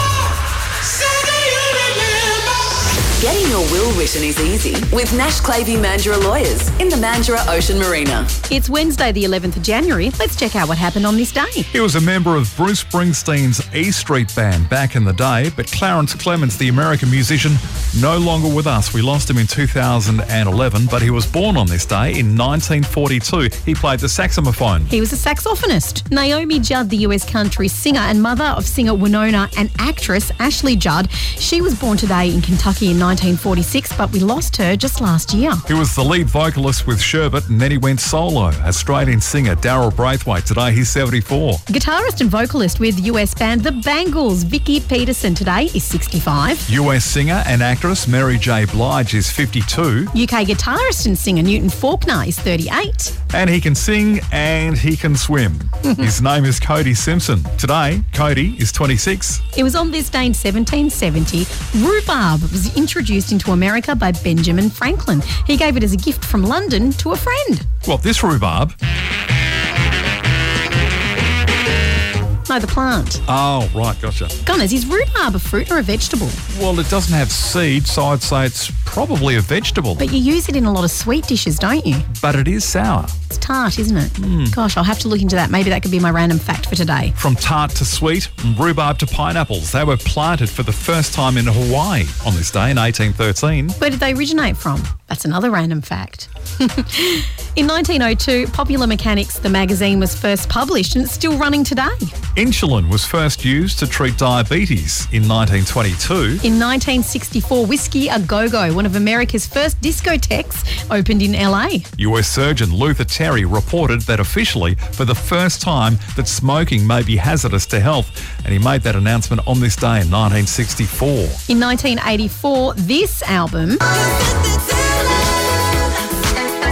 Getting your will written is easy with Nash Clavey Mandurah Lawyers in the Mandurah Ocean Marina. It's Wednesday, the 11th of January. Let's check out what happened on this day. He was a member of Bruce Springsteen's E Street Band back in the day, but Clarence Clemens, the American musician, no longer with us. We lost him in 2011, but he was born on this day in 1942. He played the saxophone. He was a saxophonist. Naomi Judd, the US country singer and mother of singer Winona and actress Ashley Judd, she was born today in Kentucky in 1946, but we lost her just last year. He was the lead vocalist with Sherbet, and then he went solo. Australian singer Daryl Braithwaite. Today he's 74. Guitarist and vocalist with US band The Bangles, Vicky Peterson today is 65. US singer and actress Mary J. Blige is 52, UK guitarist and singer Newton Faulkner is 38. and he can sing and he can swim. His name is Cody Simpson. Today, Cody is 26. It was on this day in 1770, rhubarb was introduced into America by Benjamin Franklin. He gave it as a gift from London to a friend. Well, this rhubarb. No, the plant. Oh, right, gotcha. Gunners, is rhubarb a fruit or a vegetable? Well, it doesn't have seed, so I'd say it's probably a vegetable, But you use it in a lot of sweet dishes, don't you? but it is sour. It's tart, isn't it? Gosh, I'll have to look into that. Maybe that could be my random fact for today. From tart to sweet, from rhubarb to pineapples, they were planted for the first time in Hawaii on this day in 1813. Where did they originate from? That's another random fact. in 1902, Popular Mechanics, the magazine, was first published and it's still running today. Insulin was first used to treat diabetes in 1922. In 1964, Whiskey A Go Go, one of America's first discotheques, opened in LA. US surgeon Luther Terry reported that officially for the first time that smoking may be hazardous to health, and he made that announcement on this day in 1964. In 1984, this album,